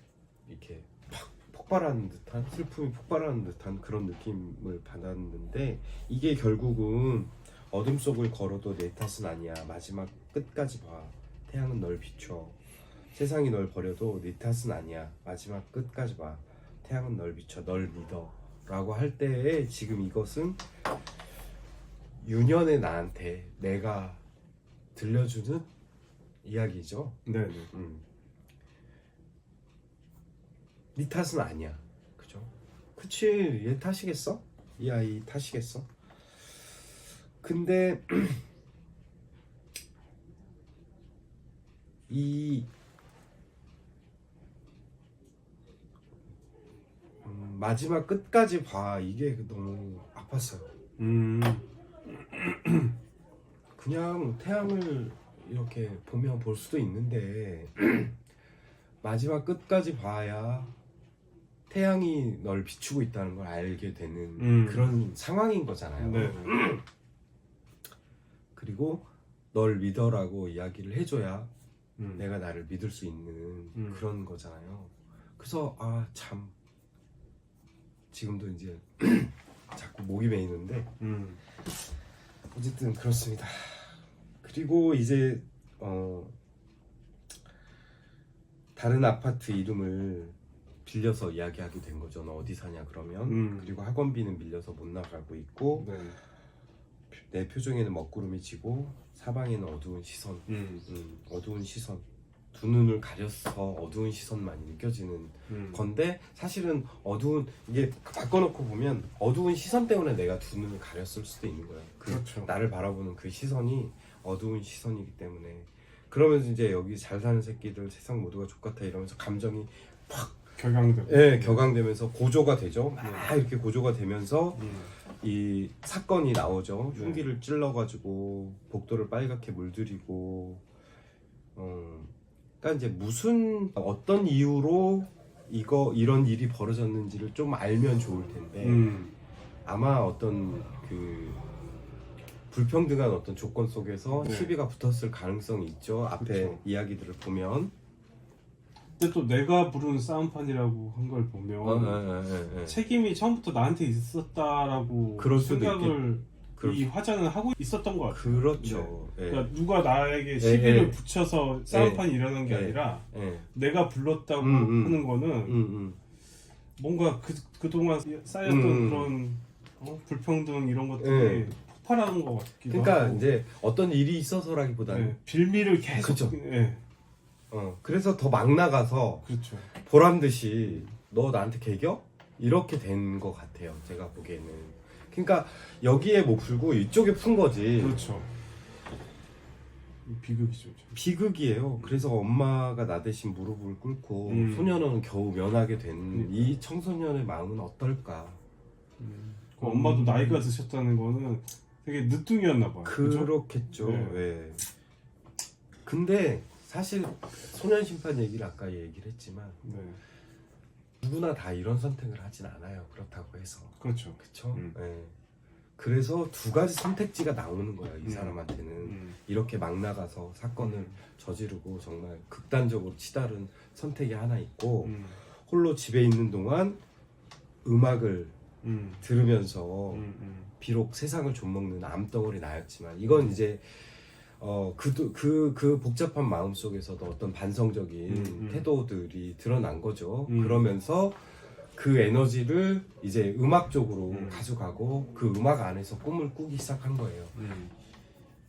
이렇게 팍 폭발하는 듯한 슬픔이 폭발하는 듯한 그런 느낌을 받았는데 이게 결국은 어둠 속을 걸어도 내 탓은 아니야. 마지막 끝까지 봐. 태양은 널 비춰. 세상이 널 버려도 네 탓은 아니야. 마지막 끝까지 봐. 태양은 널 비춰. 널 믿어. 라고 할 때에 지금 이것은 유년의 나한테 내가 들려주는 이야기죠. 네 네. 음. 네 탓은 아니야. 그죠? 그치, 얘 탓이겠어? 이 아이 탓이겠어? 근데 이 음, 마지막 끝까지 봐 이게 너무 아팠어요. 음. 그냥 태양을 이렇게 보면 볼 수도 있는데 마지막 끝까지 봐야 태양이 널 비추고 있다는 걸 알게 되는 음. 그런 상황인 거잖아요. 네. 그리고 널 믿어라고 이야기를 해줘야 음. 내가 나를 믿을 수 있는 음. 그런 거잖아요. 그래서 아 참 지금도 이제 자꾸 목이 메이는데 음. 어쨌든 그렇습니다. 그리고 이제 어 다른 아파트 이름을 빌려서 이야기하게 된 거죠. 너 어디 사냐 그러면 음. 그리고 학원비는 밀려서 못 나가고 있고 네. 내 표정에는 먹구름이 지고 사방에는 어두운 시선, 음. 음, 어두운 시선, 두 눈을 가려서 어두운 시선만이 느껴지는 음. 건데 사실은 어두운 이게 바꿔놓고 보면 어두운 시선 때문에 내가 두 눈을 가렸을 수도 있는 거예요. 그 그렇죠. 나를 바라보는 그 시선이 어두운 시선이기 때문에 그러면서 이제 여기 잘 사는 새끼들 세상 모두가 족같아 이러면서 감정이 격양돼. 예, 격앙되면서 고조가 되죠. 막 네. 이렇게 고조가 되면서 음. 이 사건이 나오죠. 네. 흉기를 찔러가지고 복도를 빨갛게 물들이고, 어, 그러니까 이제 무슨 어떤 이유로 이거 이런 일이 벌어졌는지를 좀 알면 좋을 텐데 음. 아마 어떤 그 불평등한 어떤 조건 속에서 네. 시비가 붙었을 가능성이 있죠. 앞에 그쵸. 이야기들을 보면. 근데 또 내가 부른 싸움판이라고 한 걸 보면 어, 예, 예, 예, 예. 책임이 처음부터 나한테 있었다라고 그럴 수도 생각을 그럴 이 화자는 하고 있었던 것 같아요. 그렇죠. 예. 그러니까 누가 나에게 시비를 예. 붙여서 싸움판이 일어난 게 예. 아니라 예. 내가 불렀다고 음, 음. 하는 거는 음, 음. 뭔가 그 그동안 쌓였던 음. 그런 어? 불평등 이런 것들이 예. 폭발하는 것 같기도 그러니까 하고 이제 어떤 일이 있어서라기보다는 예, 빌미를 계속 그쵸. 예, 어, 그래서 더 막 나가서 그렇죠. 보란 듯이 너 나한테 개겨? 이렇게 된 것 같아요. 제가 보기에는. 그러니까 여기에 못 풀고 이쪽에 푼 거지. 그렇죠. 비극이죠. 비극이에요. 그래서 엄마가 나 대신 무릎을 꿇고 음. 소년원은 겨우 면하게 된 음. 이 청소년의 마음은 어떨까? 그 엄마도 나이가 드셨다는 거는 되게 늦둥이였나 봐요. 그죠? 그렇겠죠. 네. 예. 근데 사실 소년 심판 얘기를 아까 얘기를 했지만 네, 누구나 다 이런 선택을 하진 않아요. 그렇다고 해서. 그렇죠. 그쵸? 음. 예. 그래서 두 가지 선택지가 나오는 거예요. 이 음. 사람한테는 음. 이렇게 막 나가서 사건을 음. 저지르고 정말 극단적으로 치다른 선택이 하나 있고 음. 홀로 집에 있는 동안 음악을 음. 들으면서 음. 음. 비록 세상을 좀먹는 암덩어리 나였지만 이건 이제 어그그 그, 그 복잡한 마음 속에서도 어떤 반성적인 음, 음. 태도들이 드러난 거죠. 음. 그러면서 그 에너지를 이제 음악 쪽으로 음. 가져가고 그 음악 안에서 꿈을 꾸기 시작한 거예요. 음.